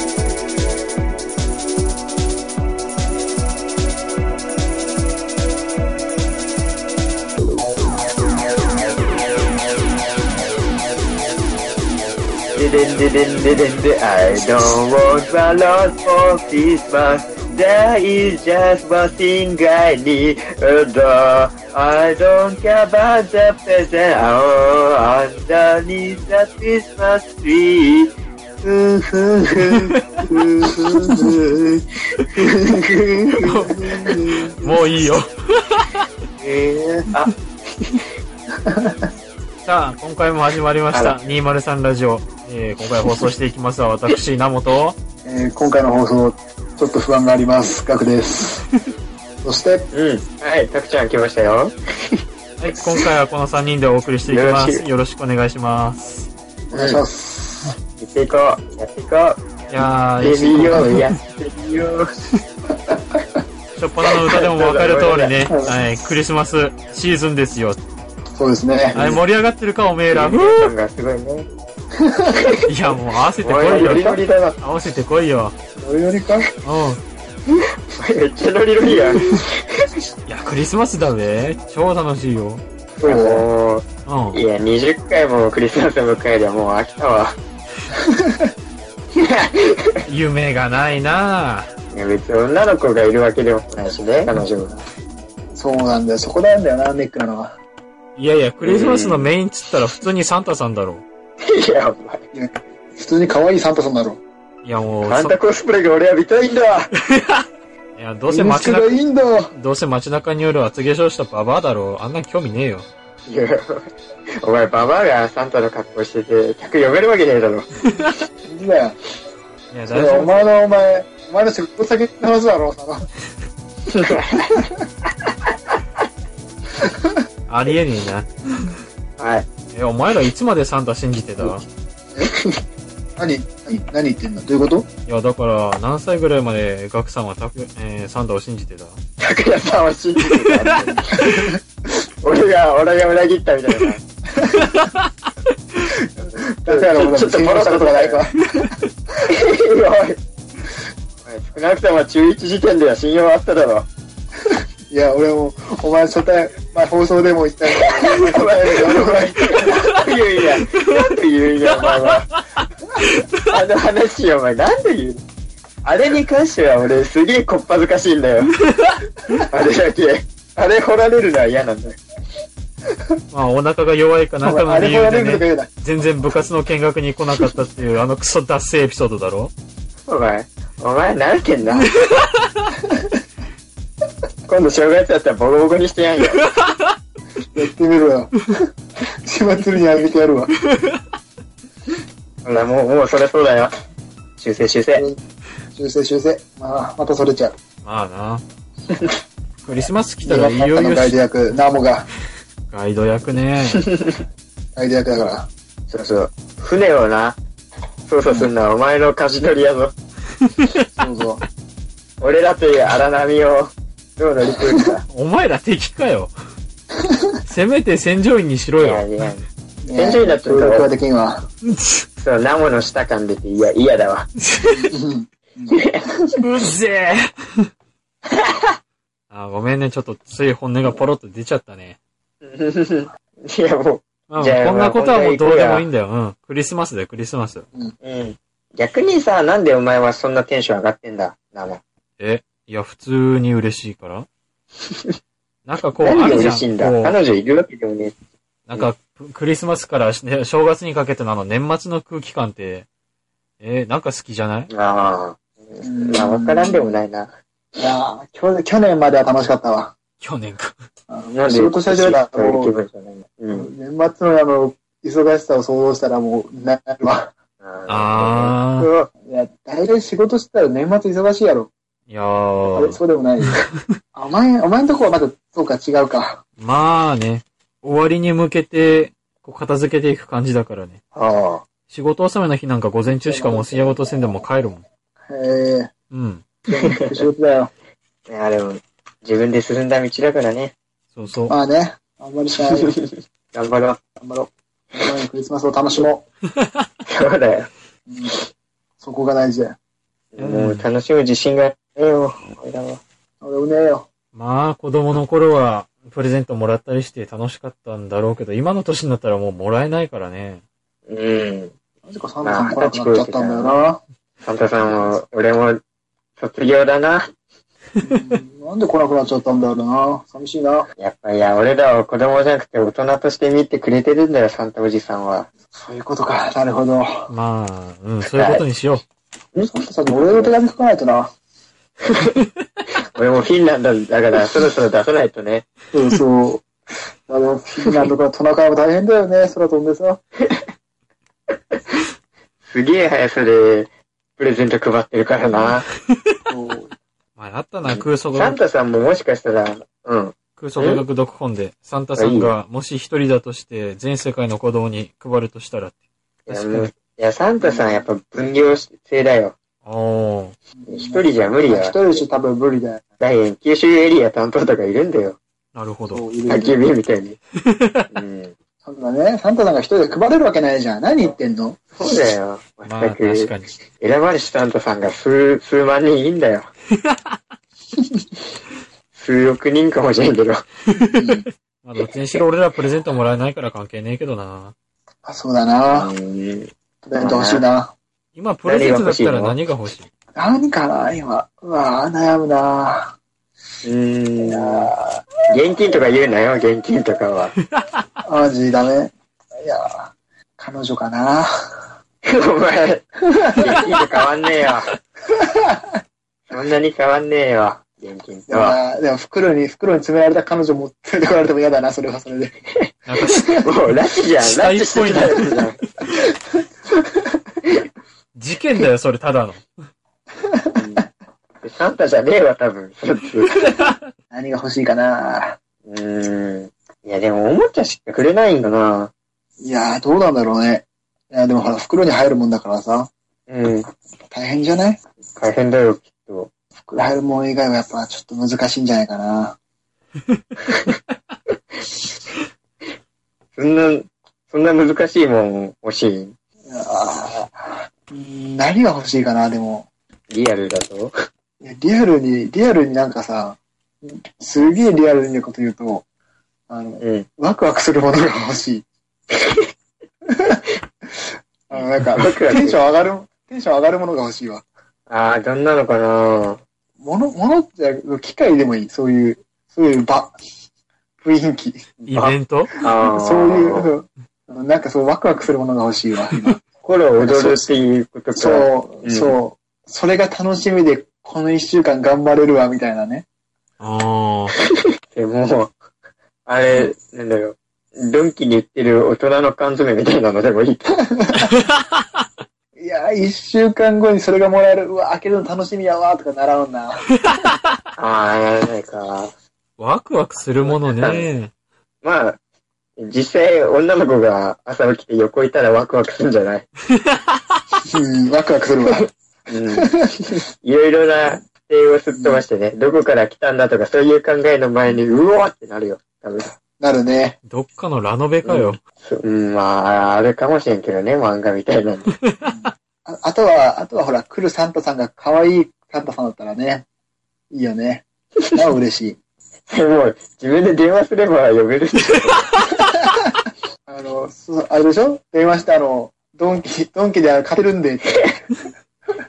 ででんででんででんで I don't want a lot for Christmas There is just one thing I need a door I don't care about the present Oh, underneath the Christmas tree ふんふんふんふんふんもういいよ。えーあさあ、今回も始まりましあた。203ラジオ。えー、今回放送していきますは、私、名本。えー今回の放送、ちょっと不安があります。ガ クです。そして、うんはいたくちゃん来ましたよはい、今回はこの3人でお送りしていきます。よろしくお願いします。お願いします。行っていこうやっていこいやうー、やってみよしうやってみ ようょっぱなの歌でも分かる通りね、はい、クリスマスシーズンですよ。そうですね。はい、盛り上がってるか、おめえら。い皆さんがすごいねや、もう合わせてこおいいロリよ。ロリだな 合わせてこいよ。およりかうめっちゃロリロリやんん。いや、クリスマスだべ。超楽しいよ。そうですね。もうう ん。いや、20回もクリスマスを迎えりゃもう飽きたわ。夢がないなぁ。いや別に女の子がいるわけでも ないしね、彼女が。そうなんだよ。そこなんだよな、ネックなのは。いやいや、クリスマスのメインっつったら普通にサンタさんだろ。いや、お前、いや普通に可愛いサンタさんだろ。いやもう、サンそタコスプレが俺は見たいんだいや、どどうせ街が中い、いんだ。どうせ街中による厚化粧したババアだろう。あんな興味ねえよ。いや、お前、ババアがサンタの格好してて、客読めるわけねえだろ。いいんだよ。いや、そ大れは丈お前のお前、お前の仕事先の話だろ。その夫。ありえねえな。はい。え、お前らいつまでサンタ信じてたい何何何言ってんのどういうことや、だから、何歳ぐらいまでガクさんはたく、えーサンタを信じてた拓也さんは信じてた。俺が、俺が裏切ったみた いな。だからもうちょっと信用したことがないか。 おいお前少なくとも中1時点では信用あっただろ。いや、俺も、お前初対、まあ放送でも言ったよ。お前、お前、なんで言うんや。なんで言うんや、お前は。あの話、お前、なんで言うあれに関しては俺、すげえこっぱずかしいんだよ。あれだけ。あれ掘られるのは嫌なんだよ。まあ、お腹が弱いかなんかお前あのれ理もや由れでるとかね、言うな。全然部活の見学に来なかったっていう、あのクソダッセエピソードだろお前、お前、なめてんな。今度正月やったらボコボコにしてやんよ。やってみろ よ。島釣りにあげてやるわ。ほら、もう、もうそれそうだよ。修正修正。修正修正。まあ、またそれちゃう。まあな。クリスマス来たらい今よいのよガイド役、ナモがガイド役ね。ガイド役だから。そうそう。船をな、操作すんのはお前の舵取りやぞ。そうそう。俺らという荒波を、どう乗り越える か。お前ら敵か よ。せめて戦場員にしろいよや。 いや、ね天井になっちゃう協から力はできんわ。そう、ナモの下感出て、いや、嫌だわ。 うっぜえあーごめんね、ちょっとつい本音がポロッと出ちゃったね。いや、もまあ、じゃあこんなことはもうどうでもいいまんだよ。うん。クリスマスだよ、クリスマス。う、うん。逆にさ、なんでお前はそんなテンション上がってんだ、ナモ。え、いや、普通に嬉し いから。なんかこう、あ何がるじ嬉ゃん。しいんだ。こう彼女いるわけでもねなんか、クリスマスから、ね、正月にかけてのあの年末の空気感って、えーなんか好きじゃないえ。ああ。んまあ、わからんでもないな。いやー去去年までは楽しかったわ。去年か。なんで、仕事したじゃないそういう気分じゃないな。うん。年末のあの、忙しさを想像したらもう、なるわ。あー。あ。いや、大体仕事してたら年末忙しいやろ。いやあれー。そうで もない。あお前、お前んとこはまだ、そうか、違うか。まあね、終わりに向けて、こう片付けていく感じだからね。ああ。仕事納めの日なんか午前中しかもう仕事せんでも帰るもん。へえうん。ー、仕事だよ。いや、でも、自分で進んだ道だからね。そうそう。まあね、頑張り たい。頑頑張ろう。張ろう。頑張ろう。クリスマスを楽しもそうだよ。う。うんそこが大事だよ。もう楽しむ自信がないよ、俺らは。俺もねえよ。まあ、子供の頃は、プレゼントもらったりして楽しかったんだろうけど、今の年になったらもうもらえないからね。うん。なぜかサンタさん来なくなっちゃったんだよな。サンタさんも、俺も、卒業だな。うんなんで来なくなっちゃったんだよな。寂しいな。やっぱ、いや、俺らは子供じゃなくて大人として見てくれてるんだよ、サンタおじさんは。そういうことか。なるほど。まあ、うん、そういうことにしよサンタさんに俺の手紙書かないとな。俺もフィンランドだから、そろそろ出さないとね。そうそう。あの、フィンランドからトナカイも大変だよね。空飛んでさ。すげえ速さで、プレゼント配ってるからな。そうう。まあ、あったな、空想サン学、タさんももしかしたら、うん。空想学読本で、サンタさんがもし一人だとして、全世界の子供に配るとしたらって。いや、確もかうにいやサンタさんやっぱ分業制だよ。おー。一人じゃ無理一や。人じゃ多分無理だよ。だい九州エリア担当とかいるんだよ。なるほど。そう、いる焚いきる。火みたい に。うん。サンタね、サンタさんが一人で配れるわけないじゃん。何言ってんのそうだよ。まあ、全確く、かに。選ばれしサンタさんが数、数万人いいん だよ。数億人かもしれんけど。まあ、どっちにしろ俺らプレゼントもらえないから関係ねえけどな。あ、そうだな。うんプレゼント欲しいな。今、プレゼントだったら何が欲しい何かな、今。うわぁ、悩むなうん。現金とか言うなよ、現金とか は。ぁ。マジダメ。いやぁ、彼女かなお前、現金と変わんねえよ。そんなに変わんねえよ、現金でともは。なでも袋に、袋に詰められた彼女持ってこられても嫌だな、それはそれで。なんかし、もう、拉致じゃん、死拉致体っぽしていなたやつじゃん。事件だよ、それ、ただの。サンタじゃねえわ、多分。そっち 何が欲しいかなうーん。いや、でも、おもちゃしかくれないんだな。いやぁ、どうなんだろうね。いや、でもほら、袋に入るもんだからさ、うん。大変じゃない大変だよ、きっと。袋入るもん以外はやっぱちょっと難しいんじゃないかな。そんな、そんな難しいもん欲しい。いやぁうん何が欲しいかな、でも。リアルだと。いやリアルに、リアルになんかさ、すげえリアルなこと言うと、あの、うん。ワクワクするものが欲し い。あの、なんか、ワクワクテンション上がる、テンション上がるものが欲しいわ。ああ、どんなのか な。もの、ものじゃ、機械でもいい。そういう、そういう場。雰囲気。イベントああ。そういう、うんなんかそう、ワクワクするものが欲しいわ、 今。心を踊るっていうことか。そうう、んそう。それが楽しみで、この一週間頑張れるわ、みたいなね。ああ。でも、あれ、なんだろう。ドンキに売ってる大人の缶詰みたいなのでもいい か。いやー、一週間後にそれがもらえる。うわ、開けるの楽しみやわ、とかならんな。ああ、やらないか。ワクワクするものね。まあ、実際女の子が朝起きて横いたらワクワクするんじゃないうん、ワクワクするわ。 うんいろいろな否定をすっ飛ばしてね、どこから来たんだとかそういう考えの前に、うおーってなるよ。多分。なるね。どっかのラノベかよ。うん、まあ、あるかもしれんけどね、漫画みたいなんで。ああとは、あとはほら、来るサンタさんが可愛いサンタさんだったらね、いいよ ね。なお嬉しい。で もう、自分で電話すれば呼べるし。あの、そうあれでしょ電話して、あの、ドンキ、ドンキで買ってるんでって、